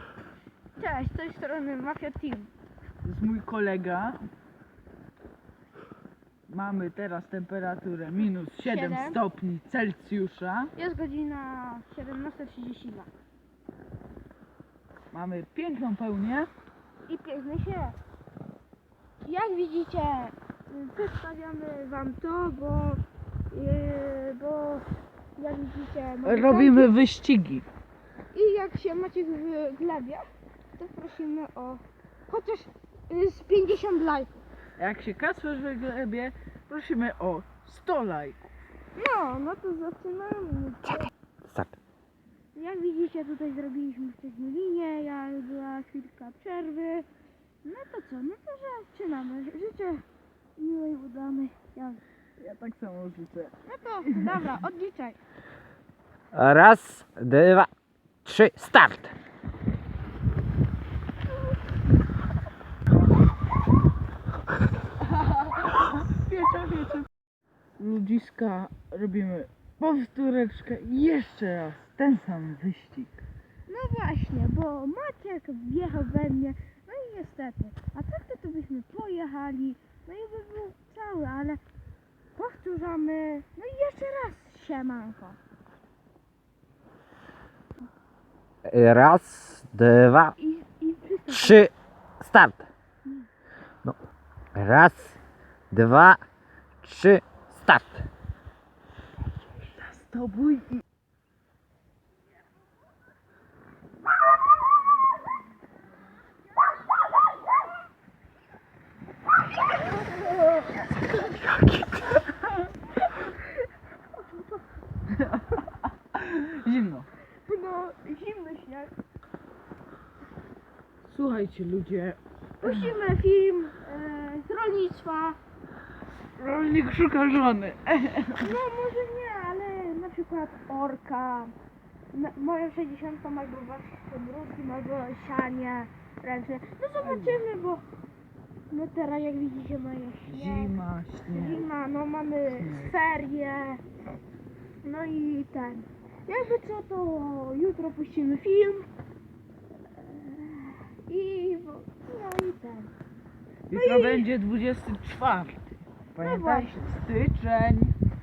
Cześć, z tej strony Mafia Team. to jest mój kolega. Mamy teraz temperaturę minus 7 Siedem. stopni Celsjusza. Jest godzina 17.32 Mamy piękną pełnię. i piękny się. Jak widzicie, y, przedstawiamy wam to, bo, yy, bo jak widzicie, mamy Robimy wyścigi. i jak się macie w glebie, to prosimy o chociaż y, z 50 lajków. Jak się kasujesz w glebie, prosimy o 100 lajków. No, no to zaczynamy. Start. Jak widzicie, tutaj zrobiliśmy wcześniej linię, jak była chwilka przerwy. No to co, no to zaczynamy. Życzę miłej, udanej jazdy. Ja tak samo życzę. No to dobra, odliczaj. Raz, dwa, trzy, start! Wiecie, wiecie. Ludziska, robimy powtóreczkę i jeszcze raz ten sam wyścig. No właśnie, bo Maciek wjechał we mnie, no i niestety. A tak to, to byśmy pojechali, no i by był cały, ale powtórzamy. No i jeszcze raz siemanko. Raz, dwa, I, i trzy, start! No. Raz, dwa, trzy, start! Z tobą i... Zimno. No, Słuchajcie ludzie, Puścimy film e, z rolnictwa. rolnik szuka żony. No może nie, ale na przykład orka. Na, moja 60 albo właśnie mrówki, albo sianie ręczne. No zobaczymy, bo no teraz jak widzicie jest śnieg. Zima, śnieg. Zima, no mamy ferie. No i ten. Jakby co to jutro puścimy film. I no i ten. Jutro i- będzie 24. Pamiętajcie, właśnie. styczeń.